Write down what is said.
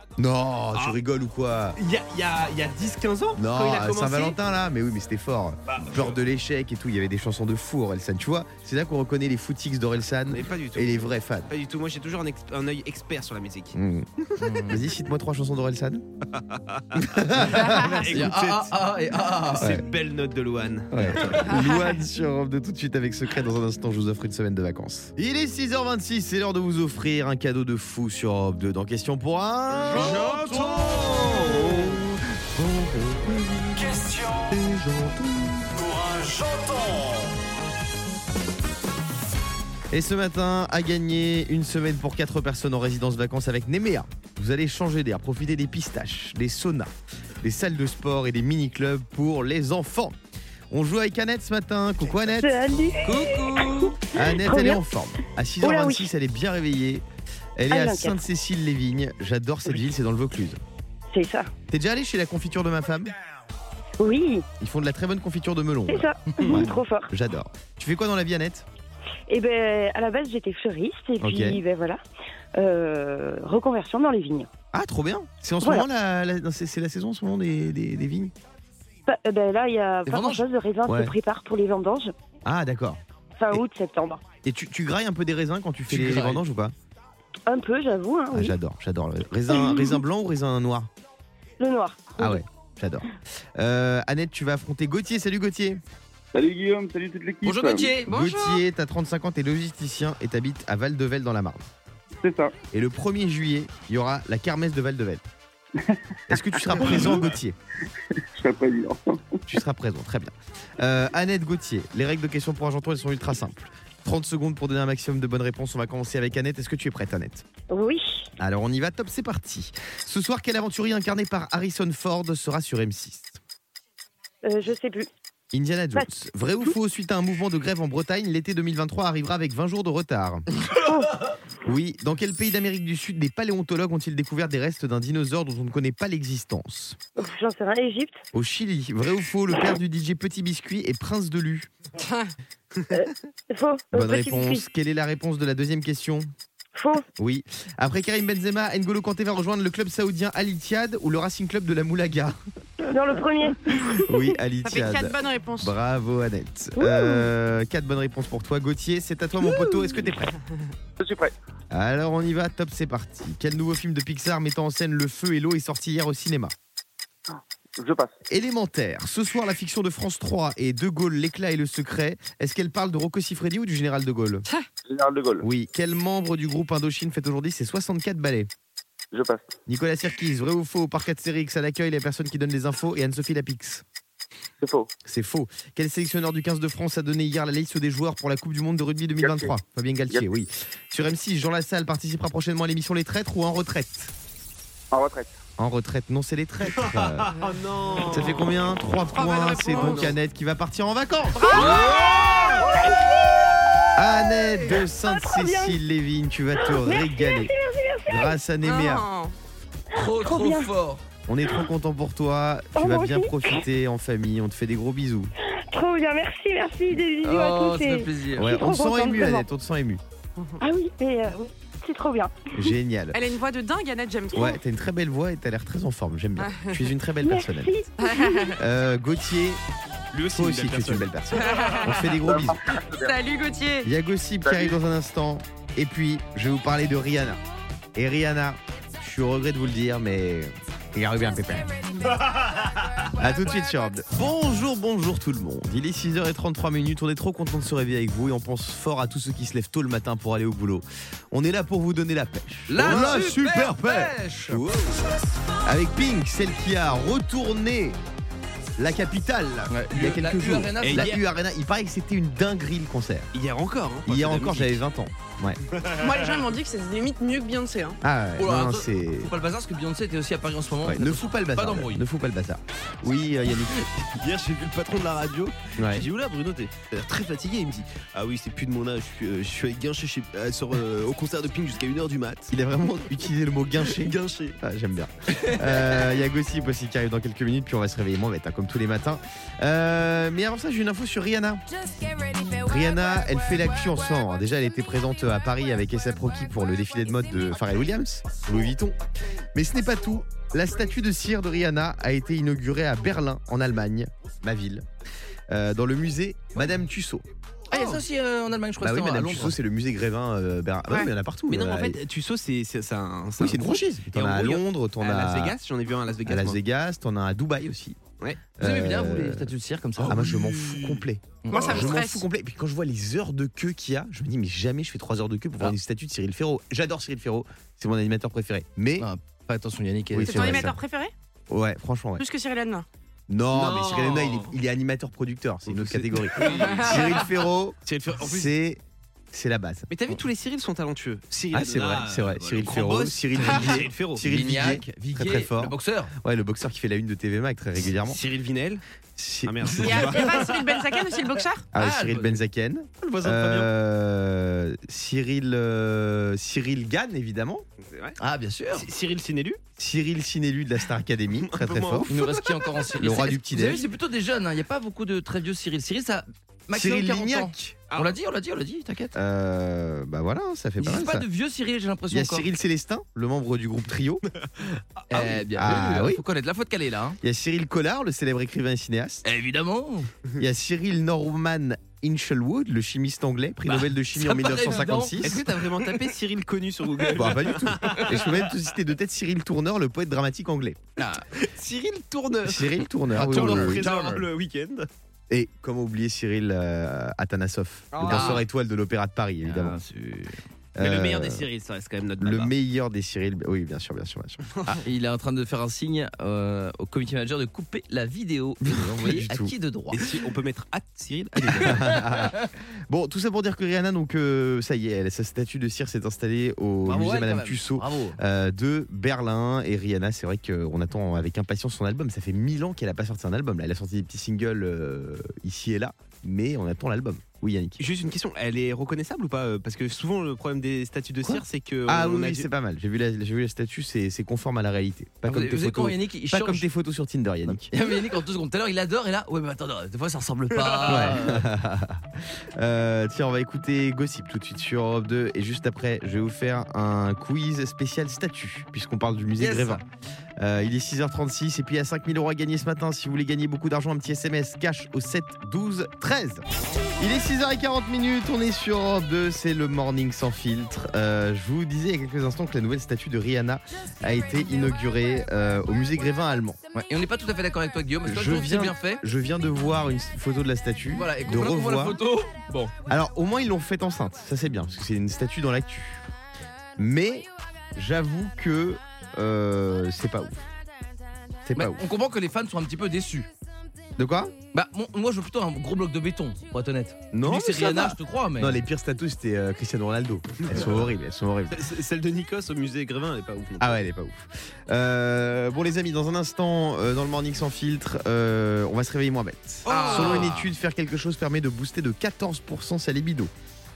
Non, tu Ah. rigoles ou quoi Il y a, il y a- il y a 10-15 ans, quand Non, il a à commencé. Saint-Valentin là, mais oui, mais c'était fort. Bah, Genre de l'échec et tout, il y avait des chansons de fou Orelsan, tu vois. C'est là qu'on reconnaît les footix d'Orelsan Mais pas du tout. et les vrais fans. Pas du tout. Moi, j'ai toujours un, ex- un œil expert sur la musique. Mmh. Vas-y, cite-moi trois chansons d'Orelsan. Il y a ah ah ah et ah ah. Ces belles notes de Luan. Ouais. Louane sur Europe de tout de suite avec Secret. Dans un instant, je vous offre une semaine de vacances. Il est 6h26, c'est l'heure de vous offrir un cadeau de fou sur Europe 2. Dans question pour un. Question pour un janton. Et ce matin, à gagner une semaine pour 4 personnes en résidence vacances avec Nemea. Vous allez changer d'air, profiter des pistaches, des saunas, des salles de sport et des mini-clubs pour les enfants. On joue avec Annette ce matin. Coucou Annette. Salut. Coucou Annette, Trop elle est bien. en forme. À 6h26, Oula, oui. elle est bien réveillée. Elle est Ah, à vingt-quatre. Sainte-Cécile-les-Vignes. J'adore cette ville, c'est dans le Vaucluse. C'est ça. T'es déjà allé chez la confiture de ma femme Oui, Ils font de la très bonne confiture de melon. c'est là. ça. Ouais. Trop fort. J'adore. Tu fais quoi dans la vie, Annette Et ben à la base j'étais fleuriste et puis Ok. ben voilà. Euh, reconversion dans les vignes. Ah, trop bien. C'est en ce Voilà. moment la, la- non, c'est c'est la saison en ce moment des, des- des vignes Pas- euh, ben là il y a Les pas grand vendanges. chose de raisin Ouais. se prépare pour les vendanges Ah, d'accord. fin Et- août septembre. Et tu, tu grailles un peu des raisins quand tu fais Tu les, les grailles. vendanges ou pas Un peu j'avoue hein, Ah, oui. J'adore, j'adore. le Raisin, raisin blanc ou raisin noir le noir. Ah ouais, j'adore. Euh, Annette, tu vas affronter Gauthier. Salut Gauthier. Salut Guillaume, salut toute l'équipe. Bonjour Gauthier Bonjour Gauthier, t'as 35 ans, t'es logisticien et t'habites à Val-de-Velle dans la Marne. C'est ça. Et le 1er juillet, il y aura la kermesse de Val-de-Velle. Est-ce que tu seras présent, Gauthier Je serai président. Tu seras présent, très bien. Euh, Annette Gauthier, les règles de questions pour Argenton, elles sont ultra simples. 30 secondes pour donner un maximum de bonnes réponses. On va commencer avec Annette. Est-ce que tu es prête, Annette Oui. Alors on y va, top, c'est parti. Ce soir, quel aventurier incarné par Harrison Ford sera sur M6 Euh, je sais plus. Indiana Jones. Vrai ou faux, suite à un mouvement de grève en Bretagne, l'été 2023 arrivera avec 20 jours de retard. Oui, dans quel pays d'Amérique du Sud des paléontologues ont-ils découvert des restes d'un dinosaure dont on ne connaît pas l'existence Ouf, J'en sais rien. Égypte. Au Chili, vrai ou faux, le père du DJ Petit Biscuit est prince de Lu Faux. Euh, Bonne petit réponse. biscuit. Quelle est la réponse de la deuxième question Faux. Oui. Après Karim Benzema, N'Golo Kanté va rejoindre le club saoudien Al Ittihad ou le Racing Club de la Moulaga Dans le premier. Oui, Al Ça fait Ittihad. 4 bonnes réponses. Bravo Annette. Euh, quatre bonnes réponses pour toi Gauthier. C'est à toi mon poteau. Est-ce que t'es prêt Je suis prêt. Alors on y va. Top, c'est parti. Quel nouveau film de Pixar mettant en scène le feu et l'eau est sorti hier au cinéma Je passe. Élémentaire. Ce soir la fiction de France 3 et De Gaulle, l'éclat et le secret. Est-ce qu'elle parle de Rocco Siffredi ou du général De Gaulle Général de Gaulle. Oui. Quel membre du groupe Indochine fête aujourd'hui ses 64 ballets Je passe. Nicolas Sirkis, vrai ou faux Au parc Astérix, à l'accueil, les personnes qui donnent les infos et Anne-Sophie Lapix. C'est faux. C'est faux. Quel sélectionneur du 15 de France a donné hier la liste des joueurs pour la Coupe du Monde de rugby 2023 Fabien Galtier, oui. Sur M6, Jean Lassalle participera prochainement à l'émission Les Traîtres ou En Retraite En retraite. En retraite, non, c'est Les Traîtres. Euh, Oh non Ça fait combien 3 Trois bonnes points. C'est réponses. donc Annette qui va partir en vacances. Annette de Sainte-Cécile-Lévine, tu vas te régaler. Grâce à Néméa. Non. Trop Trop trop bien. fort On est trop content pour toi. Tu Ah. Oh, vas moi bien aussi. profiter en famille. On te fait des gros bisous. Trop bien. Merci, merci. Des bisous à Oh tous. ça et- fait plaisir Ouais, trop on te sent contente, ému, vraiment. Annette. On te sent ému. Ah oui. Et, euh, oui. C'est trop bien. Génial. Elle a une voix de dingue, Annette, j'aime trop. Ouais, t'as une très belle voix et t'as l'air très en forme, j'aime bien. Tu es une très belle Ah. Merci. personne. Euh, Gauthier, Lui aussi, toi une aussi belle tu es une personne. belle personne. On te fait des gros bisous. Salut Gauthier. Il y a Gossip qui Salut. arrive dans un instant. Et puis, je vais vous parler de Rihanna. Et Rihanna, je suis au regret de vous le dire, mais il est arrivé un pépin. A tout de suite sur Europe 2. Bonjour, bonjour tout le monde. Il est 6h33 minutes. On est trop content de se réveiller avec vous et on pense fort à tous ceux qui se lèvent tôt le matin pour aller au boulot. On est là pour vous donner Oh, la pêche. La, super pêche. pêche Avec Pink, celle qui a retourné la capitale il y a Le- la quelques U jours. Arena, Et c'est- la U Arena, il paraît que c'était une dinguerie le concert. Hier encore. hein, Hier parce que encore, la j'avais 20 ans. Ouais. Moi, les gens ils m'ont dit que c'est limite mieux que Beyoncé. Hein. Ah ouais, Oh là, non, attends, c'est. Faut pas le bazar parce que Beyoncé était aussi à Paris en ce moment. Ouais, ne fous pas le bazar. d'embrouille. ne fous pas le bazar. Oui, euh, Yannick. musique. Hier, j'ai vu le patron de la radio. Ouais. J'ai dit, oula, Bruno, t'es t'as l'air très fatigué. Il me dit, ah oui, c'est plus de mon âge. Je suis, euh, je suis avec Guinche chez- euh, sur, euh, au concert de Pink jusqu'à 1h du mat. Il a vraiment utilisé le mot guincher. Guinché. Ah, J'aime bien. Euh, Il y a Gossip aussi qui arrive dans quelques minutes, puis on va se réveiller moins bête, hein, comme tous les matins. Euh, mais avant ça, j'ai une info sur Rihanna. Rihanna, elle fait l'actu en ce moment. Déjà, elle était présente à Paris avec ASAP Rocky pour le défilé de mode de Pharrell Williams, Louis Vuitton. Mais ce n'est pas tout. La statue de cire de Rihanna a été inaugurée à Berlin, en Allemagne, ma ville, euh, dans le musée Madame Tussaud. Ah, il y a ça aussi euh, en Allemagne, je crois Bah que oui, c'était en- à Madame Londres. Tussaud, c'est le musée Grévin euh, Berlin. Ah bah Ouais. oui, mais il y en a partout. Mais non, Euh, en fait, Tusso, c'est c'est- c'est un. c'est oui, un c'est une gros- franchise. T'en Et en as à gros, Londres, t'en as À Las Vegas, j'en ai vu un à Las Vegas. à Las moi. Vegas, t'en as à Dubaï aussi. Ouais. Vous aimez bien, vous, les Euh, statues de cire comme ça Mmh. Ah, moi, je m'en fous complet. Moi, ça me Bah, je m'en stresse. fous complet. Et puis quand je vois les heures de queue qu'il y a, je me dis, mais jamais je fais 3 heures de queue pour voir Ah. une statue de Cyril Ferraud. J'adore Cyril Ferraud, c'est mon animateur préféré. Mais, Ah. Fais attention, Yannick. Oui, C'est c'est ton vrai, animateur ça. préféré ouais, franchement, ouais. Plus que Cyril Hanouna. Non, Non. mais Cyril Hanouna, il est, il est animateur-producteur, c'est une autre C'est- catégorie. Cyril Ferraud, Cyril Ferraud- en plus- c'est. C'est la base. Mais t'as vu, tous les Cyrils sont talentueux. Cyril Ah, c'est vrai, Hanouna, c'est vrai. euh, Cyril le grand Ferraud, boss. Cyril Viguier. Cyril Ferraud. Cyril Viguier, Lignac, très très fort. Le boxeur. Ouais, le boxeur qui fait la une de TV Mag très régulièrement. Cyril Vinel. Ci- Ah merde. Il y a il y a pas Cyril Benzaken aussi, le boxeur Ah, Ah, Cyril je- Benzaken. Le voisin Euh, Cyril, euh, Cyril Gann, évidemment. Ah, bien sûr. Euh, Cyril Sinelu. Cyril Sinélu de la Star Academy, très très peu moins fort. ouf. Il nous reste qui encore en Cyril Le roi du Vous avez petit-déj. vu, c'est plutôt des jeunes. hein. Il n'y a pas beaucoup de très vieux Cyril. Cyril, ça. Maximum Cyril 40 ans. Lignac. On l'a dit, on l'a dit, on l'a dit, t'inquiète. Euh, bah voilà, ça fait Ils pas disent mal pas ça. de vieux Cyril, j'ai Il y l'impression a encore. Cyril Célestin, le membre du groupe Trio. Eh bien, Ah, il oui. faut connaître la faute qu'elle est là. hein. Il y a Cyril Collard, le célèbre écrivain et cinéaste. Évidemment. Il y a Cyril Norman Inchelwood, le chimiste anglais, prix Bah, Nobel de chimie ça en paraît Est-ce 1956. que t'as vraiment tapé Cyril connu sur Google Bah pas du tout. Et je peux même te citer de tête Cyril Tourneur, le poète dramatique anglais. Cyril Tourneur. Cyril Tourneur. oui, Attends, oui, le oui, oui. présent le week-end. Et comment oublier Cyril euh, Atanasoff, Ah. le danseur étoile de l'Opéra de Paris, évidemment. Mais le meilleur Euh, des Cyrils, ça reste quand même notre Le baba. meilleur des Cyril, oui, bien sûr, bien sûr, bien sûr. Ah, il est en train de faire un signe euh, au comité manager de couper la vidéo et de l'envoyer du à tout. qui de droit. Et si on peut mettre at Cyril Bon, tout ça pour dire que Rihanna, donc, euh, ça y est, elle- sa statue de cire s'est installée au Bravo musée elle, Ah quand Madame même. Tussaud Bravo. euh, de Berlin. Et Rihanna, c'est vrai qu'on attend avec impatience son album. Ça fait mille ans qu'elle n'a pas sorti un album. Là, elle a sorti des petits singles euh, ici et là, mais on attend l'album. Oui, Yannick. Juste une question, elle est reconnaissable ou pas euh, Parce que souvent le problème des statues de Quoi cire, c'est que Ah on oui, a oui, du- c'est pas mal. J'ai vu, la- j'ai vu la statue, c'est c'est conforme à la réalité. Pas, Ah, Vous comme, avez- tes vous avez quand photos, Yannick, il pas change. comme tes photos sur Tinder, Yannick. Il y avait Yannick en deux secondes. Tout à l'heure, il adore et là, ouais, mais attends, non, des fois, ça ressemble pas. Euh, tiens, on va écouter Gossip tout de suite sur Europe 2 et juste après, je vais vous faire un quiz spécial statut puisqu'on parle du musée Yes. Grévin. Euh, il est 6h36 et puis il y a 5000 euros à gagner ce matin. Si vous voulez gagner beaucoup d'argent, un petit SMS cash au 7 12 13. Il est 6h40 minutes, on est sur Europe 2, c'est le morning sans filtre. Euh, je vous disais il y a quelques instants que la nouvelle statue de Rihanna a été inaugurée euh, au musée Grévin allemand. Ouais, et on n'est pas tout à fait d'accord avec toi, Guillaume. Parce que Je toi, je viens- viens bien fait. Je viens de voir une photo de la statue, Voilà, et de qu'on voit la revoir. photo. Bon. Alors au moins ils l'ont fait enceinte, ça c'est bien, parce que c'est une statue dans l'actu. Mais j'avoue que euh, c'est pas ouf. C'est Bah, pas ouf. on comprend que les fans sont un petit peu déçus. De quoi Bah, mon- moi, je veux plutôt un gros bloc de béton, pour être honnête. Tu Non, dis que c'est mais ça Rihanna, va. je te crois, mais. Non, les pires statues c'était euh, Cristiano Ronaldo. Elles sont horribles, elles sont horribles. C- c- Celle de Nikos au musée Grévin, elle est pas ouf. non plus. Ah ouais, elle est pas ouf. Euh, bon les amis, dans un instant, euh, dans le Morning sans filtre, euh, on va se réveiller moins bête. Ah. Selon une étude, faire quelque chose permet de booster de 14% sa libido.